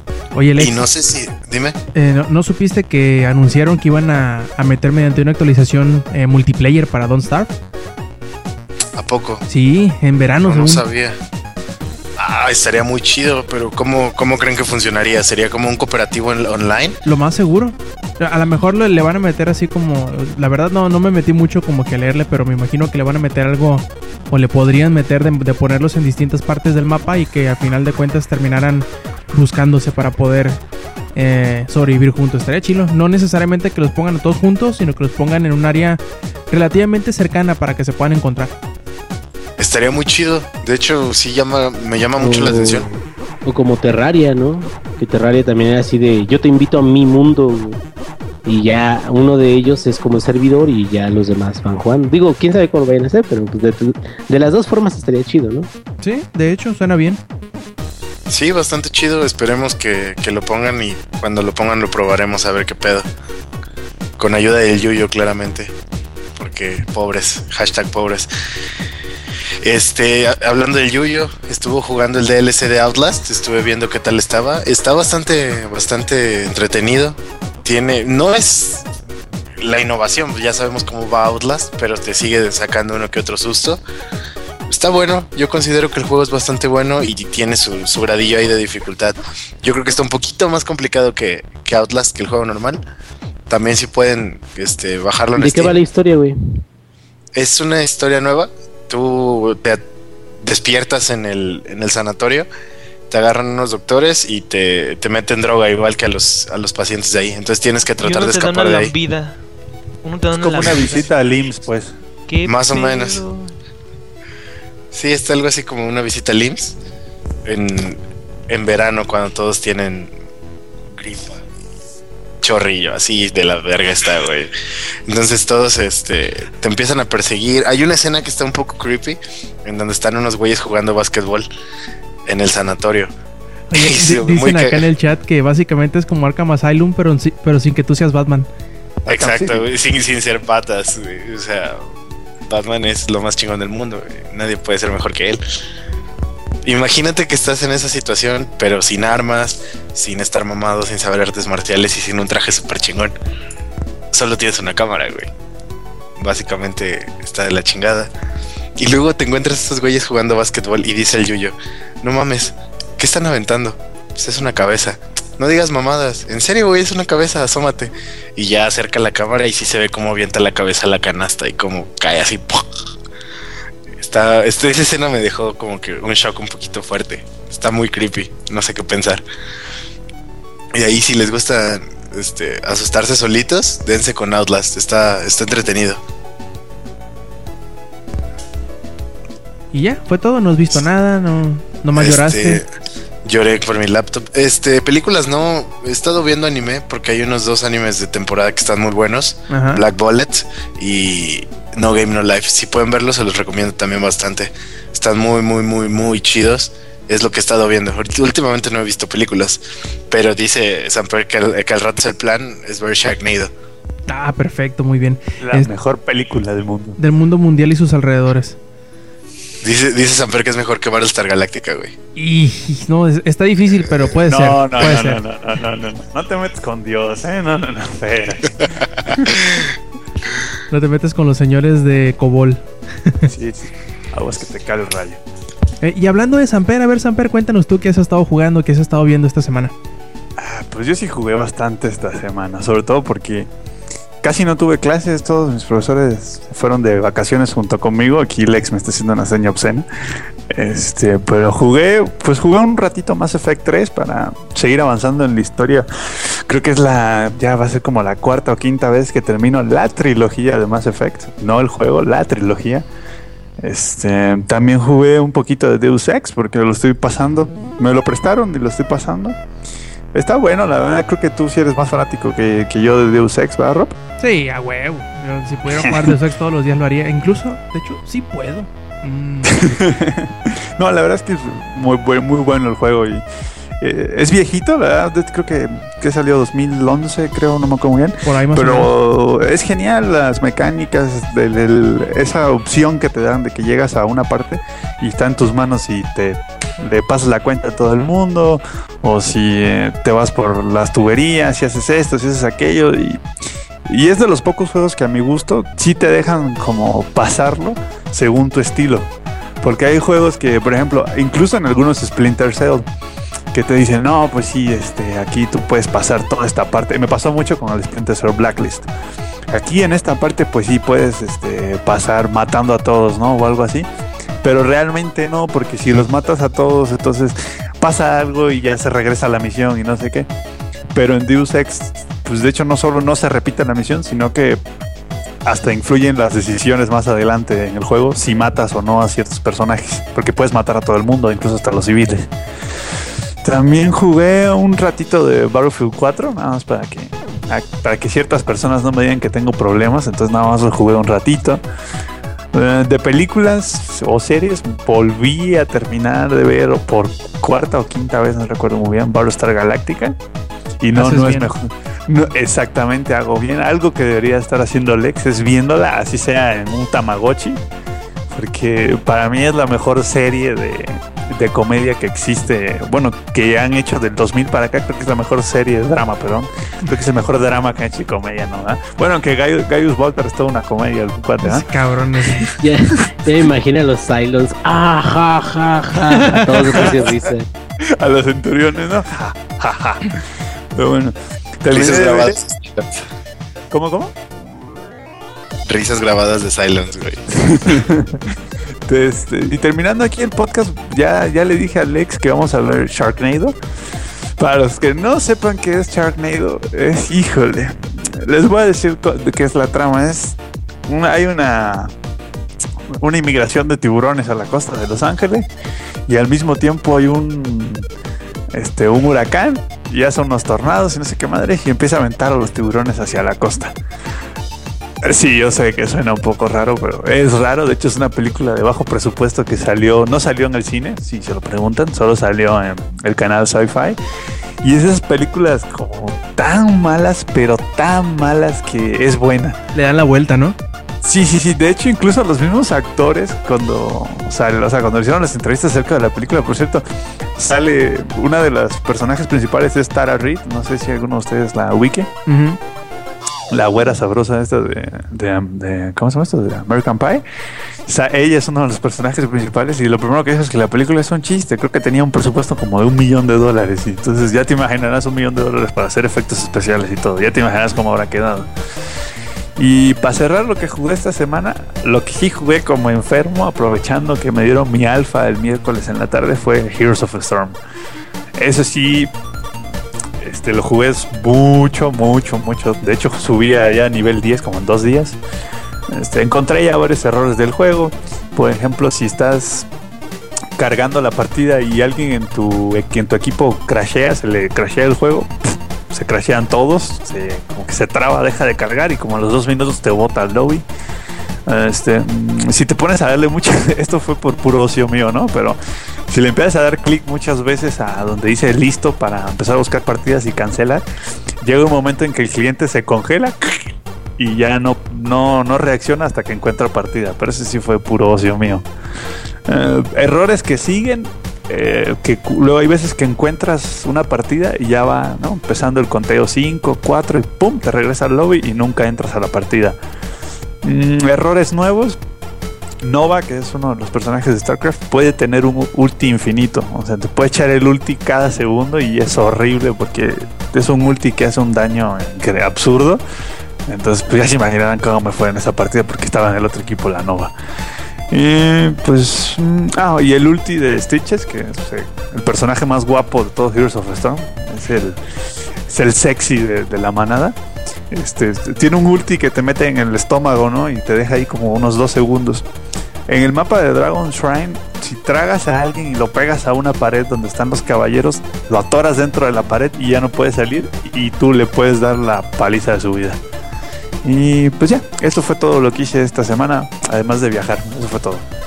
Oye, Lex, Y no sé si, dime, eh, ¿no, no supiste que anunciaron que iban a, a meter mediante una actualización eh, multiplayer para Don't Starve? ¿a poco? Sí, en verano, No, no sabía. Ah, estaría muy chido, pero ¿cómo, ¿cómo creen que funcionaría? ¿Sería como un cooperativo en- online? Lo más seguro. A lo mejor le, le van a meter así como. La verdad, no, no me metí mucho como que a leerle, pero me imagino que le van a meter algo. O le podrían meter de, de ponerlos en distintas partes del mapa y que a final de cuentas terminaran buscándose para poder eh, sobrevivir juntos. Estaría chilo. No necesariamente que los pongan a todos juntos, sino que los pongan en un área relativamente cercana para que se puedan encontrar. Estaría muy chido. De hecho, sí llama, me llama mucho la atención. O como Terraria, ¿no? Que Terraria también era así de yo te invito a mi mundo. Y ya uno de ellos es como el servidor y ya los demás van jugando. Digo, quién sabe cómo lo vayan a hacer, pero pues de, de las dos formas estaría chido, ¿no? Sí, de hecho, suena bien. Sí, bastante chido. Esperemos que, que lo pongan y cuando lo pongan lo probaremos a ver qué pedo. Con ayuda del Yuyo, claramente. Porque pobres, hashtag pobres. Este, hablando del Yuyo, estuvo jugando el DLC de Outlast, estuve viendo qué tal estaba. Está bastante, bastante entretenido. Tiene, no es la innovación, ya sabemos cómo va Outlast, pero te sigue sacando uno que otro susto. Está bueno, yo considero que el juego es bastante bueno y tiene su, su gradillo ahí de dificultad. Yo creo que está un poquito más complicado que, que Outlast, que el juego normal. También si pueden este, bajarlo en ¿De qué Steam. va la historia, güey? Es una historia nueva. Tú te despiertas en el, en el sanatorio, te agarran unos doctores y te, te meten droga igual que a los, a los pacientes de ahí. Entonces tienes que tratar de escapar de ahí. lambida. Uno te Es como una visita al IMSS, pues. ¿Qué Más o menos. Sí, está algo así como una visita al IMSS en, en verano cuando todos tienen gripa. Chorrillo, así de la verga está, güey. Entonces todos este, te empiezan a perseguir. Hay una escena que está un poco creepy en donde están unos güeyes jugando básquetbol en el sanatorio. Oye, Sí, dicen acá en el chat que básicamente es como Arkham Asylum, pero, pero sin que tú seas Batman. Exacto, sin, sin ser patas, güey. O sea, Batman es lo más chingón del mundo. Nadie puede ser mejor que él. Imagínate que estás en esa situación, pero sin armas, sin estar mamado, sin saber artes marciales y sin un traje súper chingón. Solo tienes una cámara, güey. Básicamente está de la chingada. Y luego te encuentras estos güeyes jugando básquetbol y dice el Yuyo, no mames, ¿qué están aventando? Pues es una cabeza. No digas mamadas. En serio, güey, es una cabeza, asómate. Y ya acerca la cámara y sí se ve cómo avienta la cabeza a la canasta y cómo cae así. ¡pum! Está, este, esa escena me dejó como que un shock un poquito fuerte. Está muy creepy. No sé qué pensar. Y ahí si les gusta este, asustarse solitos, dense con Outlast. Está, está entretenido. Y ya, fue todo, no has visto nada, no, no más lloraste. Lloré por mi laptop. Este, películas no. He estado viendo anime porque hay unos dos animes de temporada que están muy buenos. Ajá. Black Bullet y No Game No Life. Si pueden verlos, se los recomiendo también bastante. Están muy, muy, muy, muy chidos. Es lo que he estado viendo. Últimamente no he visto películas, pero dice Samper que, al- que al rato el plan es ver Sharknado. Ah, perfecto, muy bien. La Es- mejor película del mundo. Del mundo mundial y sus alrededores. Dice, dice Samper que es mejor que Battlestar Galactica, güey. Y no, es- está difícil, pero puede No, ser. no, puede no, ser. no, no, no, no, no. No te metes con Dios, ¿eh? No, no, no. No te metes con los señores de Cobol. Sí, sí. Aguas que te cae el rayo. Eh, y hablando de Samper, a ver, Samper, cuéntanos tú qué has estado jugando, qué has estado viendo esta semana. Ah, Pues yo sí jugué bastante esta semana, sobre todo porque casi no tuve clases, todos mis profesores fueron de vacaciones junto conmigo. Aquí Lex me está haciendo una seña obscena. Este, pero jugué, pues jugué un ratito Mass Effect 3 para seguir avanzando en la historia. Creo que es la, ya va a ser como la cuarta o quinta vez que termino la trilogía de Mass Effect, no el juego, la trilogía. Este, también jugué un poquito de Deus Ex porque lo estoy pasando, me lo prestaron y lo estoy pasando. Está bueno, la verdad creo que tú sí eres más fanático que, que yo de Deus Ex, ¿verdad, Rob? Sí, a huevo. Yo, si pudiera jugar Deus Ex todos los días lo haría. Incluso, de hecho, sí puedo. Mm, no, la verdad es que es muy, muy bueno el juego y eh, es viejito, la verdad, de- creo que, que salió 2011, creo, no me acuerdo muy bien. por ahí más. Pero es genial las mecánicas, del, del- esa opción que te dan de que llegas a una parte y está en tus manos y te le pasas la cuenta a todo el mundo, o si eh, te vas por las tuberías y haces esto, si haces aquello. Y, y es de los pocos juegos que a mi gusto sí te dejan como pasarlo según tu estilo. Porque hay juegos que, por ejemplo, incluso en algunos Splinter Cell, que te dicen, no, pues sí, este, aquí tú puedes pasar toda esta parte. Me pasó mucho con el Splinter Cell Blacklist. Aquí en esta parte, pues sí puedes este, pasar matando a todos, ¿no? O algo así. Pero realmente no, porque si los matas a todos, entonces pasa algo y ya se regresa a la misión y no sé qué. Pero en Deus Ex, pues de hecho no solo no se repite la misión, sino que hasta influyen las decisiones más adelante en el juego si matas o no a ciertos personajes. Porque puedes matar a todo el mundo, incluso hasta los civiles. También jugué un ratito de Battlefield 4, nada más para que, para que ciertas personas no me digan que tengo problemas, entonces nada más lo jugué un ratito. Eh, de películas o series, volví a terminar de ver o por cuarta o quinta vez, no recuerdo muy bien, Battlestar Galactica. Y no, no es mejor. No, exactamente, hago bien. Algo que debería estar haciendo Lex es viéndola, así sea en un Tamagotchi. Porque para mí es la mejor serie de, de comedia que existe. Bueno, que han hecho del 2000 para acá. Creo que es la mejor serie de drama, perdón. Creo que es el mejor drama que han hecho comedia, ¿no? ¿Ah? Bueno, aunque Gaius, Gaius Volter es toda una comedia, el cuate, ¿ah? Ese cabrón es- Ya, ya me imagino a los Cylons. Ah, ja, ja, ja. A todos risa y risa. A los centuriones, ¿no? Ja, ja, ja. Pero bueno. Risas grabadas. ¿Cómo, cómo? Risas grabadas de Silence, güey. Este, y terminando aquí el podcast, ya, ya le dije a Alex que vamos a hablar de Sharknado. Para los que no sepan qué es Sharknado, es híjole. Les voy a decir qué es la trama. Es una- hay una una inmigración de tiburones a la costa de Los Ángeles y al mismo tiempo hay un este un huracán y son unos tornados y no sé qué madre y empieza a aventar a los tiburones hacia la costa. Sí, yo sé que suena un poco raro, pero es raro. De hecho, es una película de bajo presupuesto que salió, no salió en el cine, si se lo preguntan, solo salió en el canal Sci-Fi. Y esas películas como tan malas, pero tan malas que es buena. Le dan la vuelta, ¿no? Sí, sí, sí. De hecho, incluso los mismos actores, cuando, o sea, o sea, cuando hicieron las entrevistas acerca de la película, por cierto, sale una de las personajes principales es Tara Reid. No sé si alguno de ustedes la wiki. Ujú. La güera sabrosa esta de, de, de- ¿Cómo se llama esto? De American Pie. O sea, ella es uno de los personajes principales y lo primero que dice es que la película es un chiste. Creo que tenía un presupuesto como de un millón de dólares. Y entonces ya te imaginarás un millón de dólares para hacer efectos especiales y todo. Ya te imaginarás cómo habrá quedado. Y para cerrar lo que jugué esta semana, lo que sí jugué como enfermo, aprovechando que me dieron mi alfa el miércoles en la tarde, fue Heroes of the Storm. Eso sí, este, lo jugué mucho, mucho, mucho. De hecho, subí ya a nivel 10 como en dos días. Este, encontré ya varios errores del juego. Por ejemplo, si estás cargando la partida y alguien en tu, en tu equipo crashea, se le crashea el juego, se crashean todos, se, como que se traba, deja de cargar y como a los dos minutos te bota al lobby. Este, mm, si te pones a darle mucho, esto fue por puro ocio mío, ¿no? Pero si le empiezas a dar clic muchas veces a donde dice listo para empezar a buscar partidas y cancelar, llega un momento en que el cliente se congela y ya no, no, no reacciona hasta que encuentra partida. Pero ese sí fue puro ocio mío. Eh, errores que siguen. eh, que luego hay veces que encuentras una partida y ya va ¿no? empezando el conteo 5, 4 y pum, te regresa al lobby y nunca entras a la partida. Mm, errores nuevos. Nova, que es uno de los personajes de StarCraft, puede tener un ulti infinito. O sea, te puede echar el ulti cada segundo y es horrible porque es un ulti que hace un daño absurdo. Entonces, pues ya se imaginarán cómo me fue en esa partida porque estaba en el otro equipo, la Nova. Y pues. mm, Ah, y el ulti de Stitches, que es eh, el personaje más guapo de todos Heroes of Storm. Es el, es el sexy de la manada. Este, este, tiene un ulti que te mete en el estómago, ¿no? Y te deja ahí como unos dos segundos. En el mapa de Dragon Shrine, si tragas a alguien y lo pegas a una pared donde están los caballeros, lo atoras dentro de la pared y ya no puede salir. Y tú le puedes dar la paliza de su vida. Y pues ya, eso fue todo lo que hice esta semana, además de viajar. Eso fue todo.